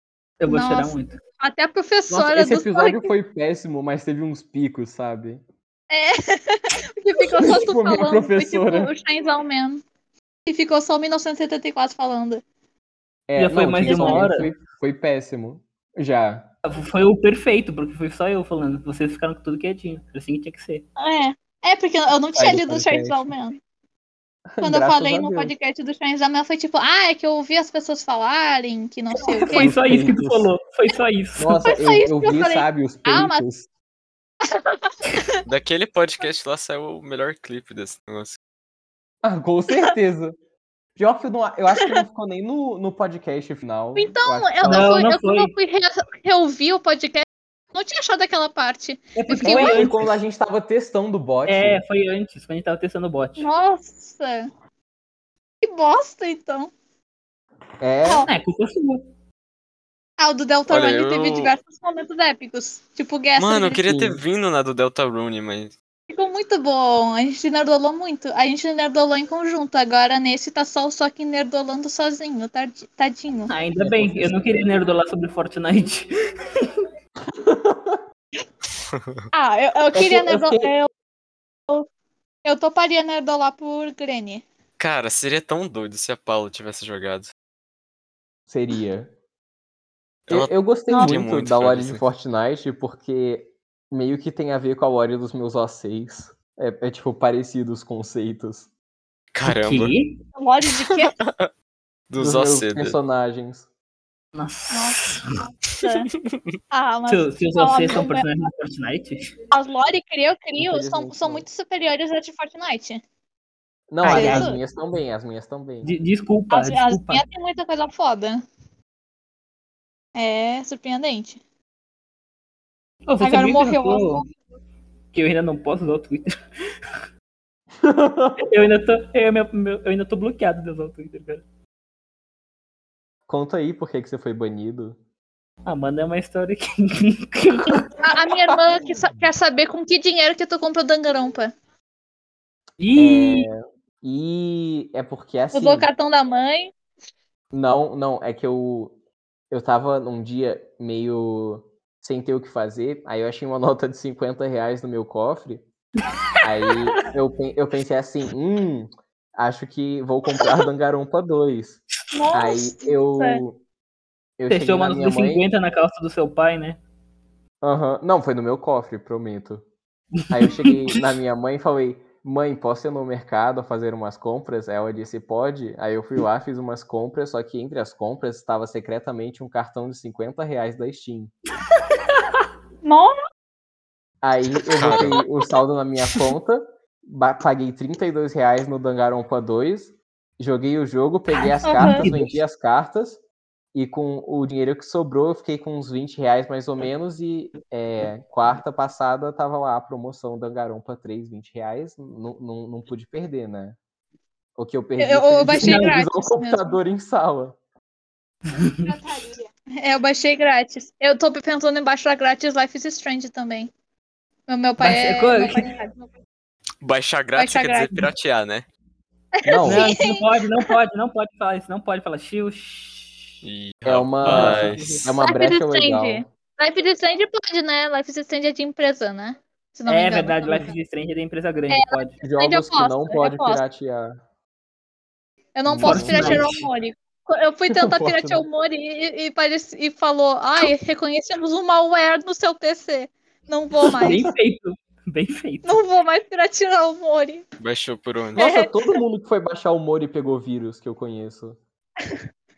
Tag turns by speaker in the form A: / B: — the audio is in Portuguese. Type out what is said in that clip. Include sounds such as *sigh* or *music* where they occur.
A: Eu vou chorar
B: Nossa.
A: muito.
B: Até a
C: Nossa,
B: professora
C: esse
B: do
C: episódio foi péssimo, mas teve uns picos, sabe?
B: que ficou só tu
C: Tipo, minha
B: falando. foi Tipo,
C: professora.
B: o Chainsaw Man. E ficou só 1974 falando.
C: É,
A: Já foi mais de
C: tinha
A: uma
C: um-
A: hora?
C: Foi, foi péssimo. Já.
A: Foi o perfeito, porque foi só eu falando. Vocês ficaram com tudo quietinho. Era assim que tinha que ser.
B: É. É, porque eu não tinha
C: Ai, do
B: lido o
C: podcast.
B: Chainsaw Man.
C: *laughs*
B: Quando eu
C: Graças
B: falei
C: a
B: no
C: Deus.
B: podcast do Chainsaw Man, foi tipo, ah, é que eu ouvi as pessoas falarem que não
C: *laughs*
B: sei o quê.
A: Foi só isso que tu
C: Perfeitos.
A: falou. Foi só isso.
C: Nossa,
B: Foi só isso
C: eu, eu
B: que eu
C: vi,
B: falei.
C: sabe, os peitos.
B: Ah, mas-
D: Daquele podcast lá saiu o melhor clipe desse negócio.
C: Ah, com certeza. Pior que não, eu acho que não ficou nem no, no podcast final.
B: Então,
C: acho que
B: eu, eu
C: só-
A: Não,
B: fui-
A: não
B: eu- quando eu
A: foi.
B: fui re- reouvir o podcast, eu não tinha achado aquela parte.
A: É porque
B: fiquei
C: Foi
A: foi antes.
C: quando a gente tava testando o bot.
A: É, foi antes, quando a gente tava testando o bot.
B: Nossa! Que bosta, então.
C: É,
A: É, culpa sua.
B: Ah, o do Delta
D: Olha,
B: Rune teve
D: eu-
B: diversos momentos épicos. Tipo, Guess.
D: Mano, eu queria ter
C: Sim.
D: vindo na do Delta Rune, mas.
B: Ficou muito bom. A gente nerdolou muito. A gente nerdolou em conjunto. Agora nesse tá só o Soque nerdolando sozinho. tardi- Tadinho.
A: Ah, ainda
C: É,
A: bem, eu não queria nerdolar sobre Fortnite.
B: Ah, eu, eu
C: que-
B: queria
C: eu
B: nerdolar. Eu,
C: fiquei-
B: eu- eu toparia nerdolar por Granny.
D: Cara, seria tão doido se a Paula tivesse jogado.
C: seria. Eu,
D: Ela-
C: eu gostei
D: Nossa.
C: muito,
D: Queria muito
C: da
D: jogar
C: lore
D: isso
C: de
D: aí.
C: Fortnite, porque meio que tem a ver com a lore dos meus OCs. É, é, tipo, parecido os conceitos
D: Caramba,
A: Que?
B: Lore de quê?
D: dos
C: meus
D: OC. dele.
C: personagens.
A: Nossa.
B: Ah, mas
A: Se, se os
B: Nossa. né?
A: vocês são personagens do Fortnite?
B: as lore crio crio são,
C: Infelizmente,
B: são
C: não.
B: muito superiores à de Fortnite.
C: Não,
A: Ah,
C: as,
A: é.
C: as minhas também, as minhas também.
A: De- desculpa,
B: As, as
A: Tá, desculpa.
B: minhas tem muita coisa foda. É surpreendente.
A: Ô, você
B: Agora
A: viu que
B: morreu
A: eu tô-
B: o-
A: que eu ainda não posso usar o Twitter. *laughs* eu, ainda tô, eu, meu- meu- eu ainda tô bloqueado de usar o Twitter, cara.
C: Conta aí por que, que você foi banido.
A: Ah, mano, é uma história que. que eu-
B: A, a minha irmã que sa- quer saber com que dinheiro que tu compra o Dangarampa.
A: Ih,
C: É, E é porque assim.
B: Usou o cartão da mãe.
C: Não, não, é que eu eu tava num dia meio sem ter o que fazer, aí eu achei uma *laughs* nota de 50 reais no meu cofre. Aí eu, pen- eu pensei assim, hum, acho que vou comprar Dangarompa 2.
B: Nossa.
C: Aí eu. Eu cheguei
A: testou uma
C: na
A: nota
C: minha
A: de
C: mãe.
A: 50 na calça do seu pai, né?
C: Aham, Não, foi no meu cofre, prometo. Aí eu cheguei na minha mãe e falei, mãe, posso ir no mercado fazer umas compras? Ela disse, pode. Aí eu fui lá, fiz umas compras, só que entre as compras estava secretamente um cartão de 50 reais da Steam.
B: Nossa.
C: Aí eu botei o saldo na minha conta, ba- paguei 32 reais no Dangarompa 2, joguei o jogo, peguei as
B: *laughs* Aham.
C: cartas, vendi as cartas, e com o dinheiro que sobrou, eu fiquei com uns 20 reais mais ou menos, e é, quarta passada tava lá a promoção Dangarompa 3, 20 reais, não, não, não pude perder, né? O que eu perdi
B: Eu- eu
C: foi
B: baixei
C: disponibilizar o
B: grátis mesmo.
C: computador em sala.
B: *laughs* É, eu baixei grátis. Eu tô pensando em baixar grátis Life is Strange também. Meu, meu pai
A: Baixa-
B: é.
A: qual-
B: *laughs* meu pai é-
D: Baixar grátis
B: Baixar
D: quer dizer
B: grátis.
D: piratear, né?
C: Não,
A: Não, isso não pode, não pode, não pode falar isso, não pode falar. Shiu, shh.
D: Ih,
C: é uma,
D: rapaz.
C: é uma
B: Sabe
C: brecha
B: do Sandy?
C: legal.
B: Life is Strange pode, né? Life is Strange é de empresa, né? Se não me
A: É
B: engano.
A: verdade, Life is Strange é da empresa grande, pode.
C: Jogos que
B: aposta,
C: não
B: eu
C: pode
B: aposto.
C: piratear.
B: Eu não posso
A: Fortnite.
B: piratear o Mori. Eu
A: *laughs*
B: fui tentar
C: Fortnite.
B: piratear o Mori e, e, parece- e falou: ai, reconhecemos um malware no seu PC. Não
A: *laughs*
B: vou mais.
A: Bem feito, bem feito.
B: não vou mais piratear o Mori.
D: Baixou por onde?
B: É. *laughs*
C: Nossa, todo mundo que foi baixar o Mori pegou vírus que eu conheço.